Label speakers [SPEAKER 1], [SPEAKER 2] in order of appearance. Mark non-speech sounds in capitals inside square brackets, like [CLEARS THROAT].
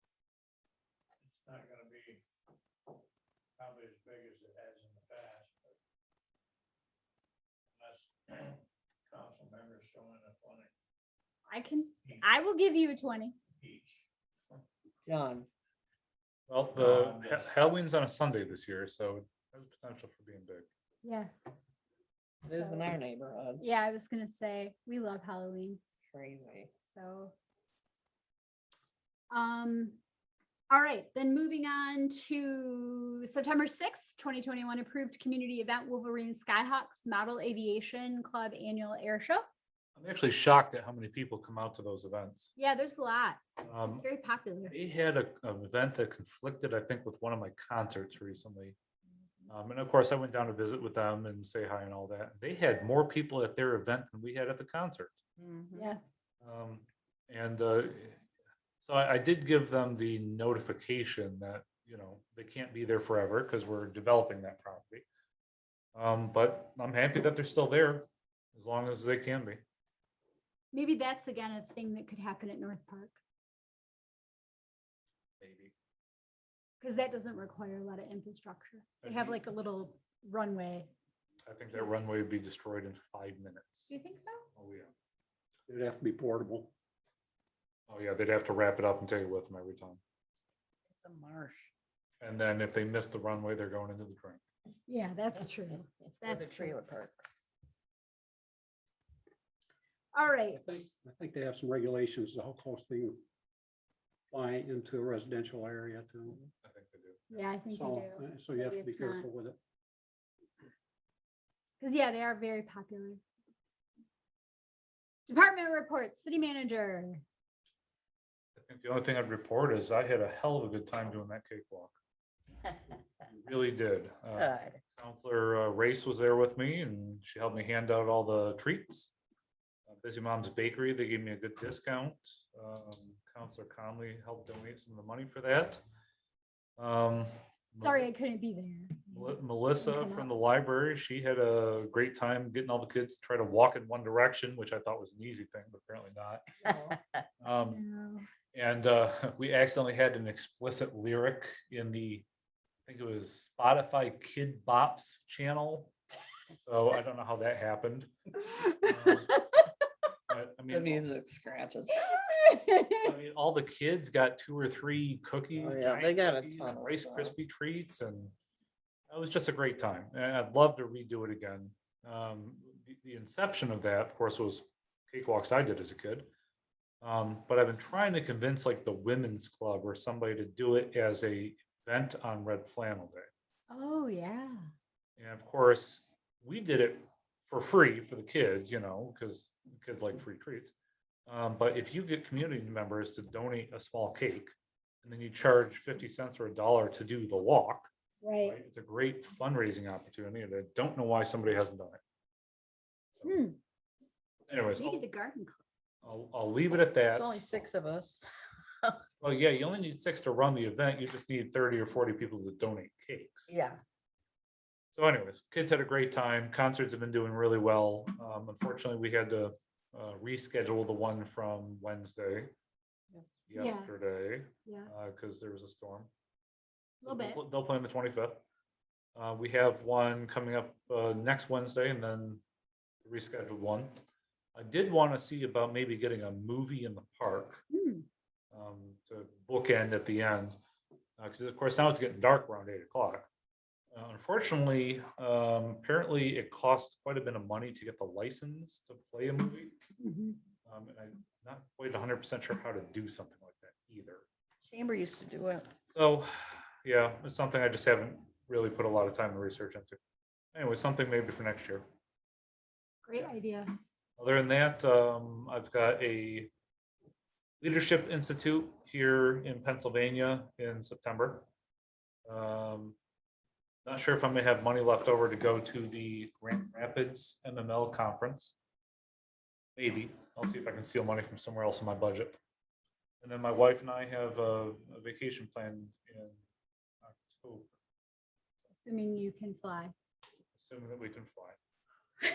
[SPEAKER 1] It's not gonna be probably as big as it has in the past, but unless [CLEARS THROAT] council members fill in a twenty
[SPEAKER 2] I can, I will give you a twenty.
[SPEAKER 1] each.
[SPEAKER 3] John,
[SPEAKER 4] Well,
[SPEAKER 1] Um,
[SPEAKER 4] the
[SPEAKER 1] yes.
[SPEAKER 4] Ha- Halloween's on a Sunday this year, so there's potential for being big.
[SPEAKER 2] Yeah.
[SPEAKER 3] it is in
[SPEAKER 2] So-
[SPEAKER 3] our neighborhood.
[SPEAKER 2] Yeah, I was gonna say, we love Halloween,
[SPEAKER 3] It's crazy.
[SPEAKER 2] so. Um, all right, then moving on to September sixth, twenty twenty-one approved community event Wolverine Skyhawks Model Aviation Club Annual Air Show.
[SPEAKER 4] I'm actually shocked at how many people come out to those events.
[SPEAKER 2] Yeah, there's a lot. It's
[SPEAKER 4] Um,
[SPEAKER 2] very popular.
[SPEAKER 4] They had a, an event that conflicted, I think, with one of my concerts recently. Um, and of course, I went down to visit with them and say hi and all that. They had more people at their event than we had at the concert.
[SPEAKER 3] Mm-hmm.
[SPEAKER 2] Yeah.
[SPEAKER 4] Um, and, uh, so I, I did give them the notification that, you know, they can't be there forever because we're developing that property. Um, but I'm happy that they're still there as long as they can be.
[SPEAKER 2] Maybe that's again a thing that could happen at North Park,
[SPEAKER 4] Maybe.
[SPEAKER 2] because that doesn't require a lot of infrastructure. They
[SPEAKER 4] That'd
[SPEAKER 2] have
[SPEAKER 4] be-
[SPEAKER 2] like a little runway.
[SPEAKER 4] I think that runway would be destroyed in five minutes.
[SPEAKER 2] Do you think so?
[SPEAKER 4] Oh, yeah.
[SPEAKER 5] It'd have to be portable.
[SPEAKER 4] Oh, yeah, they'd have to wrap it up and take it with them every time.
[SPEAKER 3] It's a marsh.
[SPEAKER 4] And then if they miss the runway, they're going into the drink.
[SPEAKER 2] Yeah, that's true.
[SPEAKER 3] [LAUGHS] Or the
[SPEAKER 2] That's true.
[SPEAKER 3] trailer park.
[SPEAKER 2] All
[SPEAKER 5] I
[SPEAKER 2] right.
[SPEAKER 5] think, I think they have some regulations to how close they can fly into a residential area too.
[SPEAKER 4] I think they do.
[SPEAKER 2] Yeah, I think they
[SPEAKER 5] So,
[SPEAKER 2] do.
[SPEAKER 5] uh, so you have
[SPEAKER 2] Maybe
[SPEAKER 5] to be
[SPEAKER 2] it's not.
[SPEAKER 5] careful with it.
[SPEAKER 2] Because yeah, they are very popular. Department reports, city manager.
[SPEAKER 4] I think the only thing I'd report is I had a hell of a good time doing that
[SPEAKER 2] [LAUGHS]
[SPEAKER 4] cakewalk. I Really did.
[SPEAKER 2] Oh.
[SPEAKER 4] Uh,
[SPEAKER 3] Good.
[SPEAKER 4] Counselor uh, Race was there with me and she helped me hand out all the treats. Uh, Busy Moms Bakery, they gave me a good discount. Um, Counselor Conley helped donate some of the money for that. Um,
[SPEAKER 2] Sorry, I couldn't be there.
[SPEAKER 4] Mel- Melissa
[SPEAKER 2] come
[SPEAKER 4] from
[SPEAKER 2] up.
[SPEAKER 4] the library, she had a great time getting all the kids to try to walk in one direction, which I thought was an easy thing, but apparently not.
[SPEAKER 3] [LAUGHS]
[SPEAKER 4] Um,
[SPEAKER 2] No. [LAUGHS]
[SPEAKER 4] and uh, [LAUGHS] we accidentally had an explicit lyric in the, I think it was Spotify Kid Bops channel. So I don't know how that happened. Um, But I
[SPEAKER 3] The
[SPEAKER 4] mean,
[SPEAKER 3] music scratches.
[SPEAKER 4] I mean, all the kids got two or three cookies.
[SPEAKER 3] Oh, yeah,
[SPEAKER 4] giant
[SPEAKER 3] they got a
[SPEAKER 4] cookies
[SPEAKER 3] ton
[SPEAKER 4] and
[SPEAKER 3] of
[SPEAKER 4] Rice
[SPEAKER 3] stuff.
[SPEAKER 4] Krispie treats and it was just a great time. And I'd love to redo it again. Um, the, the inception of that, of course, was cakewalks I did as a kid. Um, but I've been trying to convince like the women's club or somebody to do it as a event on Red Flannel Day.
[SPEAKER 2] Oh, yeah.
[SPEAKER 4] And of course, we did it for free for the kids, you know, because kids like free treats. Um, but if you get community members to donate a small cake and then you charge fifty cents or a dollar to do the walk,
[SPEAKER 2] Right.
[SPEAKER 4] right, it's a great fundraising opportunity. And I don't know why somebody hasn't done it.
[SPEAKER 2] Hmm,
[SPEAKER 4] So Anyways,
[SPEAKER 2] Maybe
[SPEAKER 4] I'll,
[SPEAKER 2] the garden. club.
[SPEAKER 4] I'll, I'll leave it at that.
[SPEAKER 3] It's only six of us.
[SPEAKER 4] Well, yeah, you only need six to run the event. You just need thirty or forty people to donate cakes.
[SPEAKER 3] Yeah.
[SPEAKER 4] So anyways, kids had a great time. Concerts have been doing really well. Um, unfortunately, we had to uh, reschedule the one from Wednesday
[SPEAKER 2] Yeah.
[SPEAKER 4] yesterday
[SPEAKER 2] Yeah,
[SPEAKER 4] because there was a storm. So
[SPEAKER 2] Little
[SPEAKER 4] they'll
[SPEAKER 2] bit.
[SPEAKER 4] pl- They'll play on the twenty-fifth. Uh, we have one coming up uh, next Wednesday and then rescheduled one. I did want to see about maybe getting a movie in the park
[SPEAKER 2] Hmm,
[SPEAKER 4] um, to bookend at the end. Because of course now it's getting dark around eight o'clock. Uh, Unfortunately, um, apparently it costs quite a bit of money to get the license to play a movie.
[SPEAKER 2] mhm.
[SPEAKER 4] Um, and I'm not quite hundred percent sure how to do something like that either.
[SPEAKER 3] Chamber used to do it.
[SPEAKER 4] So, yeah, it's something I just haven't really put a lot of time and research into. Anyway, something maybe for next year.
[SPEAKER 2] Great idea.
[SPEAKER 4] Other than that, um, I've got a leadership institute here in Pennsylvania in September. Um, not sure if I'm gonna have money left over to go to the Grand Rapids MML conference. Maybe, I'll see if I can steal money from somewhere else in my budget. And then my wife and I have a a vacation planned in October,
[SPEAKER 2] Assuming you can fly.
[SPEAKER 4] assuming that we can fly.